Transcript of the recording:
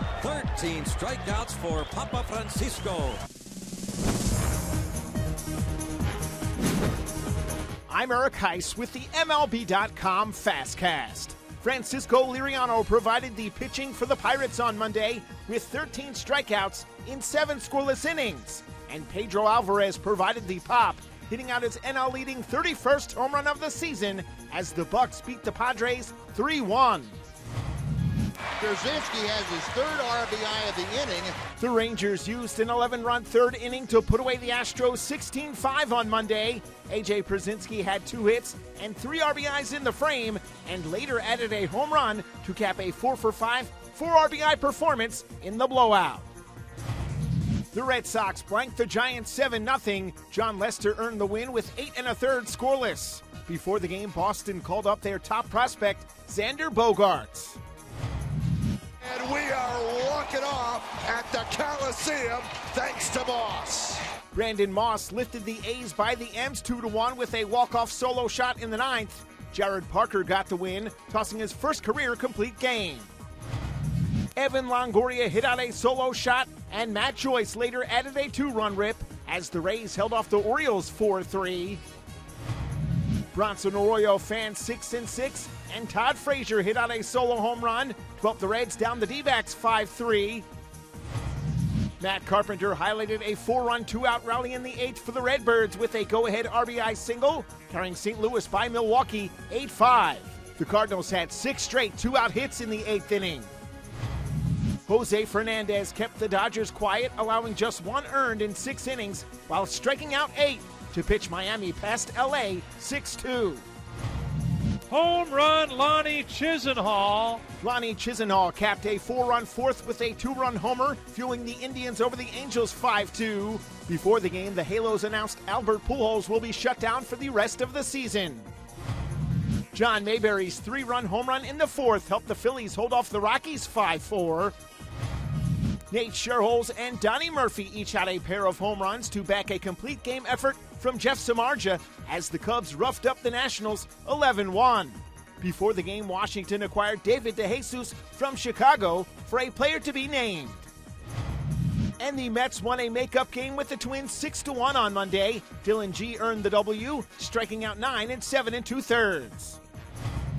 13 strikeouts for Papa Francisco. I'm Eric Heiss with the MLB.com Fastcast. Francisco Liriano provided the pitching for the Pirates on Monday with 13 strikeouts in seven scoreless innings. And Pedro Alvarez provided the pop, hitting out his NL leading 31st home run of the season as the Bucs beat the Padres 3 1. Pierzynski has his third RBI of the inning. The Rangers used an 11 run third inning to put away the Astros 16 5 on Monday. AJ Pierzynski had two hits and three RBIs in the frame, and later added a home run to cap a 4 for 5, 4 RBI performance in the blowout. The Red Sox blanked the Giants 7 0. Jon Lester earned the win with eight and a third scoreless. Before the game, Boston called up their top prospect, Xander Bogaerts. And we are walking off at the Coliseum thanks to Moss. Brandon Moss lifted the A's by the M's 2 to 1 with a walk-off solo shot in the ninth. Jarrod Parker got the win, tossing his first career complete game. Evan Longoria hit out a solo shot, and Matt Joyce later added a two run rip as the Rays held off the Orioles 4 3. Bronson Arroyo fans 6 and 6, and Todd Frazier hit out a solo home run to help the Reds down the D backs 5 3. Matt Carpenter highlighted a four run, two out rally in the eighth for the Redbirds with a go ahead RBI single, carrying St. Louis by Milwaukee 8 5. The Cardinals had six straight two out hits in the eighth inning. Jose Fernandez kept the Dodgers quiet, allowing just one earned in six innings while striking out eight to pitch Miami past LA 6 2. Home run, Lonnie Chisenhall. Lonnie Chisenhall capped a four run fourth with a two run homer, fueling the Indians over the Angels 5 2. Before the game, the Halos announced Albert Pujols will be shut down for the rest of the season. John Mayberry's three run home run in the fourth helped the Phillies hold off the Rockies 5 4. Nate Schierholtz and Donnie Murphy each had a pair of home runs to back a complete game effort from Jeff Samardzija as the Cubs roughed up the Nationals 11 1. Before the game, Washington acquired David DeJesus from Chicago for a player to be named. And the Mets won a makeup game with the Twins 6 1 on Monday. Dillon Gee earned the W, striking out 9 and 7 and 2 thirds.